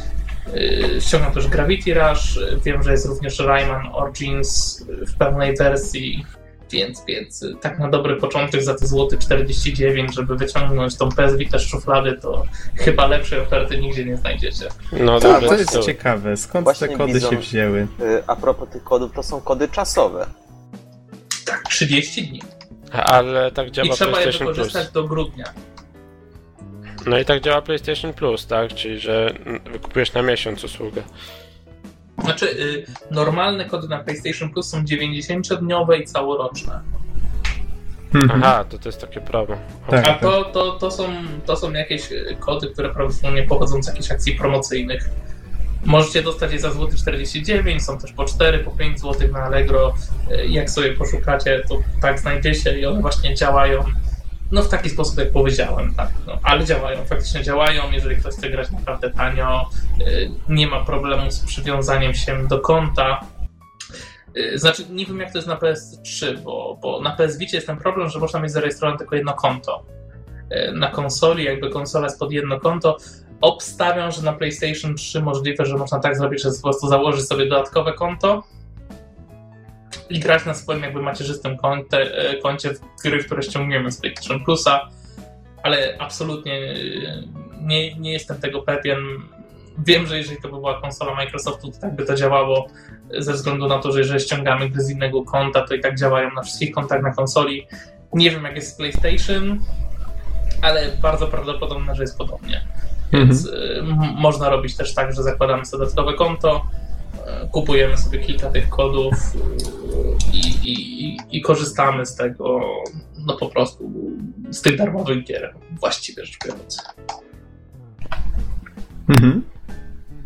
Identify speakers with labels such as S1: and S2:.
S1: Yy, Ściągam też Gravity Rush, wiem, że jest również Rayman Origins w pełnej wersji, więc, więc tak na dobry początek za te złoty 49, żeby wyciągnąć tą Vita z szuflady, to chyba lepszej oferty nigdzie nie znajdziecie.
S2: No
S3: To,
S2: dobry
S3: to jest
S2: tytuł.
S3: ciekawe. Skąd
S4: Właśnie
S3: te kody
S4: Bizon-
S3: się wzięły?
S4: Y, A propos tych kodów, to są kody czasowe.
S1: Tak, 30 dni.
S2: Ale tak
S1: I
S2: działa
S1: trzeba je wykorzystać do grudnia.
S2: No i tak działa PlayStation Plus, tak? Czyli, że wykupujesz na miesiąc usługę.
S1: Znaczy, y, normalne kody na PlayStation Plus są 90-dniowe i całoroczne.
S3: Mhm.
S2: Aha, to to jest takie prawo.
S3: Tak.
S1: A to, to, to, są, to są jakieś y, kody, które prawdopodobnie pochodzą z jakichś akcji promocyjnych. Możecie dostać je za złoty 49, są też po 4, po 5 zł na Allegro. Y, Jak sobie poszukacie, to tak znajdziecie i one właśnie działają no w taki sposób, jak powiedziałem, tak. No, ale działają, faktycznie działają. Jeżeli ktoś chce grać naprawdę tanio, y, nie ma problemu z przywiązaniem się do konta. Y, Znaczy, nie wiem jak to jest na PS3, bo, bo na PS Vicie jest ten problem, że można mieć zarejestrowane tylko jedno konto. Y, Na konsoli, jakby konsola jest pod jedno konto. Obstawiam, że na PlayStation 3 możliwe, że można tak zrobić, że po prostu założyć sobie dodatkowe konto i grać na swoim jakby macierzystym konte, e, koncie w gry, które ściągniemy z PlayStation Plusa, ale absolutnie e, nie, nie jestem tego pewien. Wiem, że jeżeli to by była konsola Microsoftu, to tak by to działało, ze względu na to, że jeżeli ściągamy gry z innego konta, to i tak działają na wszystkich kontach na konsoli. Nie wiem, jak jest z PlayStation, ale bardzo prawdopodobne, że jest podobnie. Więc y, m- można robić też tak, że zakładamy sobie dodatkowe konto, kupujemy sobie kilka tych kodów y, i, i, i, i korzystamy z tego no po prostu z tych darmowych gier, właściwie rzecz biorąc.
S3: Mhm.